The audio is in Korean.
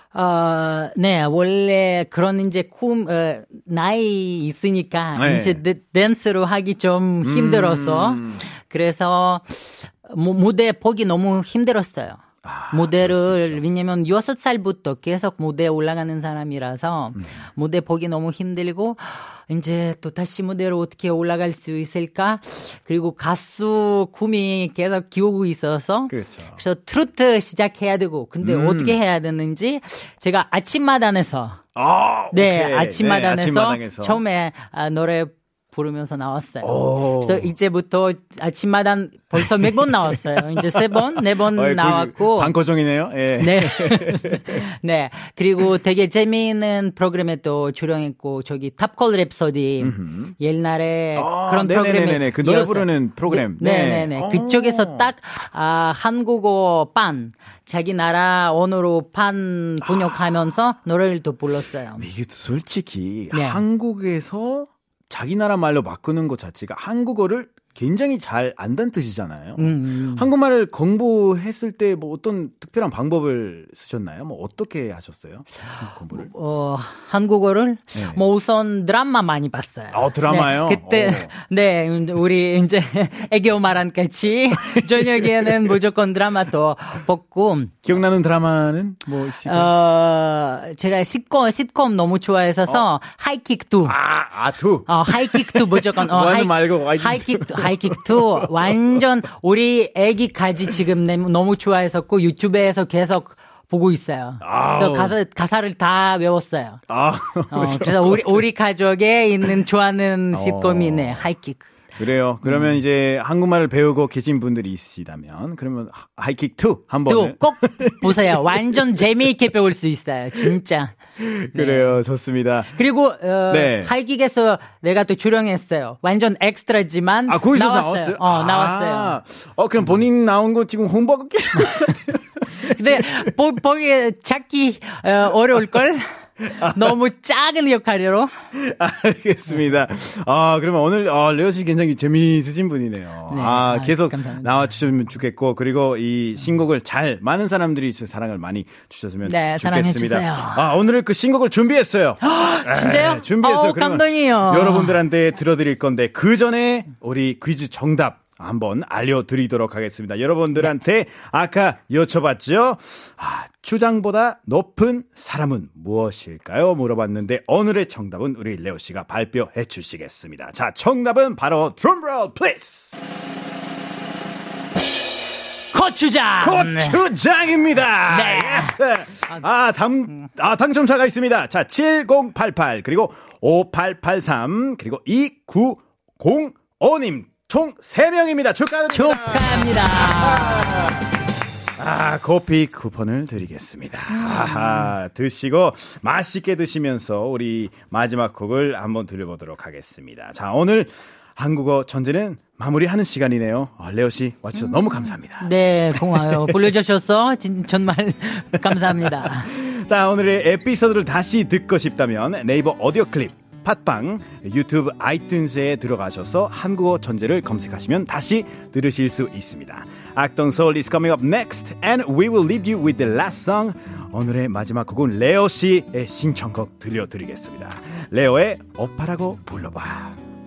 어, 네, 원래 그런 이제 꿈, 어, 나이 있으니까 네. 이제 댄- 댄스로 하기 좀 힘들어서 그래서 뭐, 무대 보기 너무 힘들었어요. 무대를 왜냐면 여섯 살부터 계속 무대에 올라가는 사람이라서 무대 보기 너무 힘들고 이제 또 다시 무대로 어떻게 올라갈 수 있을까 그리고 가수 꿈이 계속 기우고 있어서 그렇죠. 음. 그래서 트로트 시작해야 되고 근데 어떻게 해야 되는지 제가 아침마당에서 아, 네 오케이. 아침마당에서, 네, 아침마당에서. 처음에 아, 노래 부르면서 나왔어요. 오. 그래서 이제부터 아침마당 벌써 몇 번 나왔어요. 이제 세 번, 네 번 어이, 그 나왔고 방거종이네요. 예. 네. 네. 그리고 되게 재미있는 프로그램에 또 출연했고, 저기 탑콜 랩소디 옛날에 아, 그런 네네네네. 프로그램에. 그 노래 이어서- 부르는 프로그램. 네. 네. 네네 어. 그쪽에서 딱, 아, 한국어 반, 자기 나라 언어로 반 아. 번역하면서 노래를 또 불렀어요. 이게 솔직히 네. 한국에서 자기 나라 말로 바꾸는 것 자체가 한국어를 굉장히 잘 안다는 뜻이잖아요. 음, 한국말을 공부했을 때 뭐 어떤 특별한 방법을 쓰셨나요? 뭐 어떻게 하셨어요? 공부를? 어, 한국어를 네. 뭐 우선 드라마 많이 봤어요. 어, 드라마요? 네, 그때 네 우리 이제 애교 말한 같이 저녁에는 무조건 드라마도 보고 기억나는 드라마는 뭐 있을까요? 어 제가 시콤 시콤 너무 좋아해서서 하이킥 투 어. 아, 아투. 어, 하이킥도 무조건, 어, 원은 말고 하이킥도. 하이킥도, 하이킥도 완전 우리 애기까지 지금 내- 너무 좋아했었고, 유튜브에서 계속 보고 있어요. 아우. 그래서 가사, 가사를 다 외웠어요. 아, 어, 그래서 우리 우리 가족에 있는 어. 좋아하는 시트콤이네 하이킥. 그래요. 음. 그러면 이제 한국말을 배우고 계신 분들이 있으시다면 그러면 하- 하이킥 2 한번 또꼭 보세요. 완전 재미있게 배울 수 있어요. 진짜. 네. 그래요. 좋습니다. 그리고 어, 네. 하이킥에서 내가 또 출연했어요. 완전 엑스트라지만 아, 거기서 나왔어요. 나왔어요? 어, 나왔어요. 아, 어, 그럼 본인 나온 거 지금 홍보하고 계시나요? 근데 보, 보기 찾기 어, 려울 걸. 너무 작은 역할이로. 알겠습니다. 아, 그러면 오늘, 아, 레오 씨 굉장히 재미있으신 분이네요. 네, 아, 아, 계속 감사합니다. 나와주셨으면 좋겠고, 그리고 이 신곡을 잘, 많은 사람들이 사랑을 많이 주셨으면 네, 좋겠습니다. 사랑해주세요. 아, 오늘 그 신곡을 준비했어요. 진짜요? 네, 준비해서 어우, 그러면 감동이에요. 여러분들한테 들어드릴 건데 그 전에 우리 퀴즈 정답 한번 알려드리도록 하겠습니다. 네. 여러분들한테 아까 여쭤봤죠. 아, 추장보다 높은 사람은 무엇일까요? 물어봤는데 오늘의 정답은 우리 레오 씨가 발표해 주시겠습니다. 자, 정답은 바로 드럼롤 플리즈. 고추장. 고추장입니다. 네. 예스. 아, 당, 아, 당첨자가 있습니다. 자, 7088, 그리고 5883, 그리고 2905님. 총 3명입니다. 축하드립니다. 축하합니다. 아, 커피 쿠폰을 드리겠습니다. 아하, 드시고 맛있게 드시면서 우리 마지막 곡을 한번 들려보도록 하겠습니다. 자, 오늘 한국어 전제는 마무리하는 시간이네요. 아, 레오 씨, 와주셔서 너무 감사합니다. 네, 고마워요. 불러주셔서 진, 정말 감사합니다. 자 오늘의 에피소드를 다시 듣고 싶다면 네이버 오디오 클립 팟빵 유튜브 아이튠즈에 들어가셔서 한국어 전제를 검색하시면 다시 들으실 수 있습니다. 악동 소울 is coming up next and we will leave you with the last song. 오늘의 마지막 곡은 레오 씨의 신청곡 들려드리겠습니다. 레오의 오빠라고 불러봐.